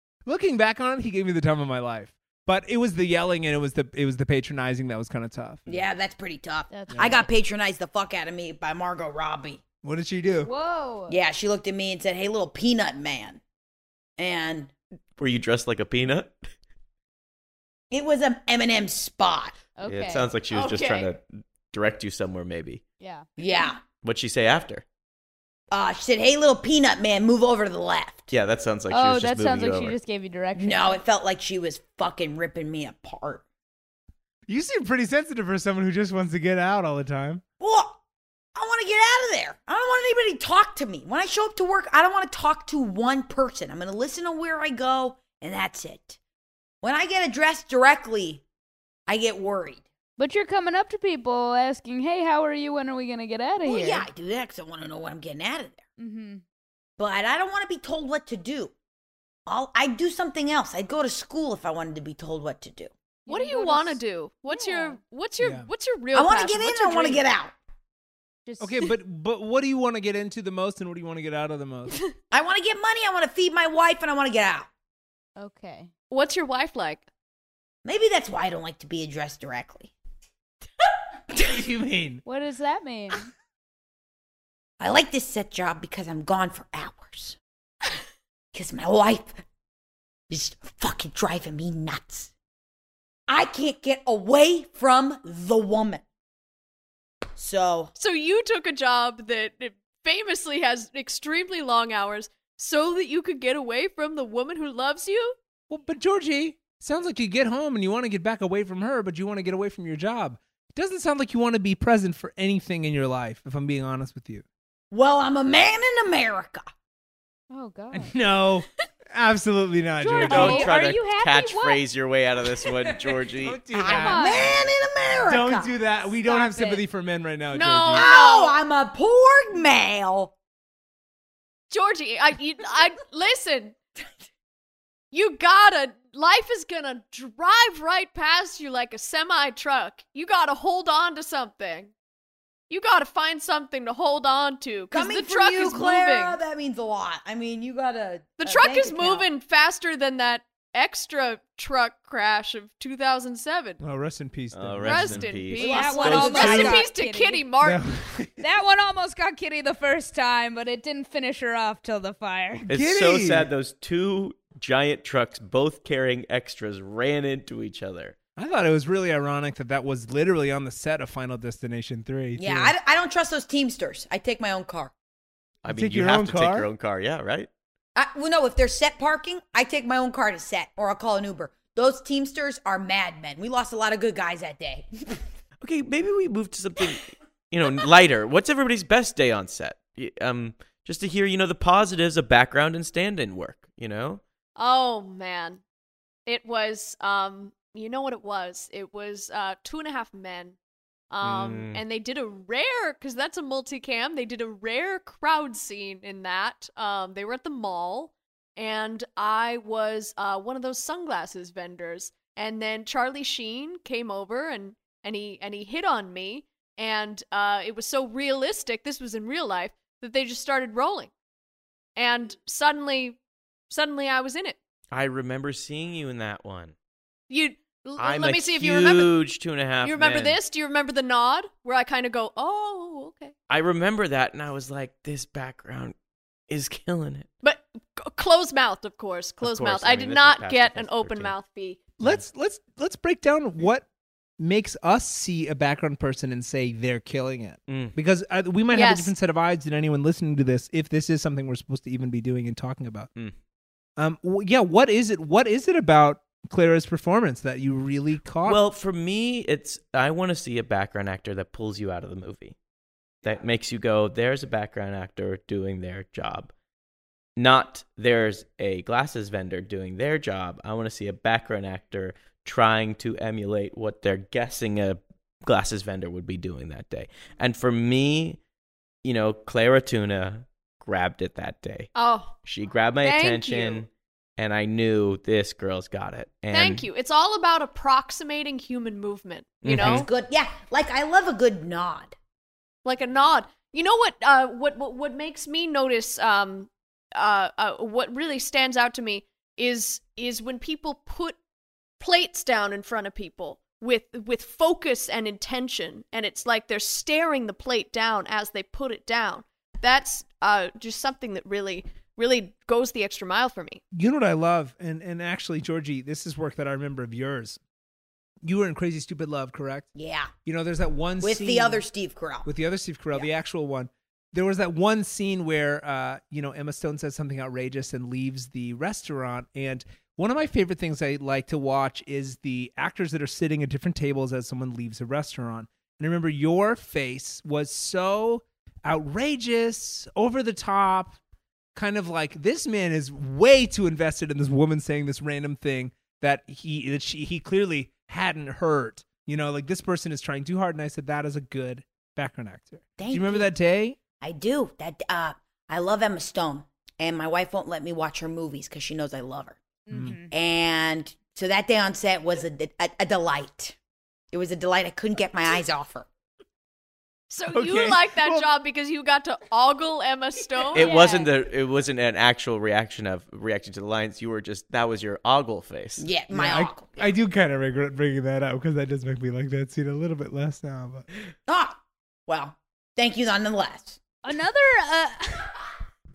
Looking back on it, he gave me the time of my life. But it was the yelling and it was the it was the patronizing that was kind of tough. Yeah, that's pretty tough. That's I got patronized the fuck out of me by Margot Robbie. What did she do? Whoa. Yeah, she looked at me and said, "Hey, little peanut man," and Were you dressed like a peanut? it was an Eminem spot. Okay. It sounds like she was just trying Okay. to direct you somewhere, maybe. Yeah. Yeah, What'd she say after? uh, she said, "Hey, little peanut man, move over to the left." Yeah, that sounds like she oh, was just that moving sounds you like she over. just gave you directions. No, it felt like she was fucking ripping me apart. You seem pretty sensitive for someone who just wants to get out all the time. Well, I want to get out of there. I don't want anybody to talk to me. When I show up to work, I don't want to talk to one person. I'm going to listen to where I go, and that's it. When I get addressed directly, I get worried. But you're coming up to people asking, "Hey, how are you? When are we gonna get out of Well, here?" yeah, I do that because I want to know what I'm getting out of there. Mm-hmm. But I don't want to be told what to do. I'll, I'd do something else. I'd go to school if I wanted to be told what to do. What do you want to do? What's Yeah. your what's your Yeah. what's your real? I want to passion? get in. What's I your want to dream? get out. Just Okay, but but what do you want to get into the most, and what do you want to get out of the most? I want to get money. I want to feed my wife, and I want to get out. okay. What's your wife like? Maybe that's why I don't like to be addressed directly. what do you mean? What does that mean? I like this set job because I'm gone for hours. Because my wife is fucking driving me nuts. I can't get away from the woman. So, So you took a job that famously has extremely long hours so that you could get away from the woman who loves you? Well, but Georgie, sounds like you get home and you want to get back away from her, but you want to get away from your job. Doesn't sound like you want to be present for anything in your life, if I'm being honest with you. well, I'm a man in America. Oh God. No, absolutely not, Georgie. Georgie. Don't Don't Hey, try try are to to you happy? What? catchphrase catchphrase your way out of this one, Georgie. Don't do Come that. on. Man in America. Don't do that. We don't Stop have sympathy it. for men right now, No. Georgie. Oh, I'm a poor male. Georgie, I you, I listen. You gotta life is gonna drive right past you like a semi truck. You gotta hold on to something. You gotta find something to hold on to because Coming the from truck you, is Clara, moving. that means a lot. I mean, you gotta. uh, The a truck bank is account. moving faster than that extra truck crash of 2007. Oh, rest in peace. Oh, then. Rest Rest, in in peace. peace. That one Rest almost in got peace to Kitty. Kitty Martin. No. That one almost got Kitty the first time, but it didn't finish her off till the fire. It's so Giddy. sad. Those two giant trucks, both carrying extras, ran into each other. I thought it was really ironic that that was literally on the set of Final Destination 3. Yeah, too. I, I don't trust those Teamsters. I take my own car. I You mean, take you your have own to take car? your own car. Yeah, right. I, well, no, if there's set parking, I take my own car to set or I'll call an Uber. Those Teamsters are madmen. We lost a lot of good guys that day. Okay, maybe we move to something, you know, lighter. What's everybody's best day on set? Y- Um, just to hear, you know, the positives of background and stand-in work. You know, Oh man, it was um, you know what it was? It was uh, Two and a Half Men, um, Mm. and they did a rare because that's a multicam. They did a rare crowd scene in that. Um, they were at the mall, and I was uh one of those sunglasses vendors, and then Charlie Sheen came over and and he and he hit on me, and uh, it was so realistic. This was in real life that they just started rolling, and suddenly. Suddenly, I was in it. I remember seeing you in that one. You l- I'm let a me see if huge you remember. two and a half. You remember men. this? Do you remember the nod where I kind of go, "Oh, okay." I remember that, and I was like, this background is killing it. But c- closed mouth, of course. Closed course, mouth. I, I mean, did this was not past get an 2013. open mouth fee. let's let's let's break down what makes us see a background person and say they're killing it Mm. because uh, we might have a Yes. different set of eyes than anyone listening to this if this is something we're supposed to even be doing and talking about Mm. um w- yeah what is it what is it about clara's performance that you really caught Well, for me, it's I want to see a background actor that pulls you out of the movie, that makes you go, "There's a background actor doing their job." Not there's a glasses vendor doing their job. I want to see a background actor trying to emulate what they're guessing a glasses vendor would be doing that day. And for me, you know, Clara Tuna grabbed it that day. Oh, She grabbed my Thank attention, you. and I knew this girl's got it. And thank you. It's all about approximating human movement, you Mhm. Oh. know? good. Yeah, like I love a good nod. Like a nod. You know what uh what what, what makes me notice um uh, uh what really stands out to me is is when people put plates down in front of people with with focus and intention and it's like they're staring the plate down as they put it down that's uh just something that really really goes the extra mile for me you know what i love and and actually georgie this is work that i remember of yours you were in crazy stupid love correct Yeah, you know there's that one with scene the other Steve Carell. with the other Steve Carell, the actual one. There was that one scene where uh, you know Emma Stone says something outrageous and leaves the restaurant. And one of my favorite things I like to watch is the actors that are sitting at different tables as someone leaves a restaurant. And I remember your face was so outrageous, over the top, kind of like this man is way too invested in this woman saying this random thing that he that she he clearly hadn't heard. You know, like this person is trying too hard, and I said that is a good background actor. Thank Do you remember you. that day? I do. That uh, I love Emma Stone, and my wife won't let me watch her movies because she knows I love her. Mm. Mm-hmm. And so that day on set was a, a, a delight. It was a delight. I couldn't get my eyes off her. So Okay. you like that Well- job because you got to ogle Emma Stone? It yeah. wasn't the. It wasn't an actual reaction of reaction to the lines. You were just that was your ogle face. Yeah, my Yeah, uncle. I, I do kind of regret bringing that up because that does make me like that scene a little bit less now. But Oh, well, thank you nonetheless. Another uh,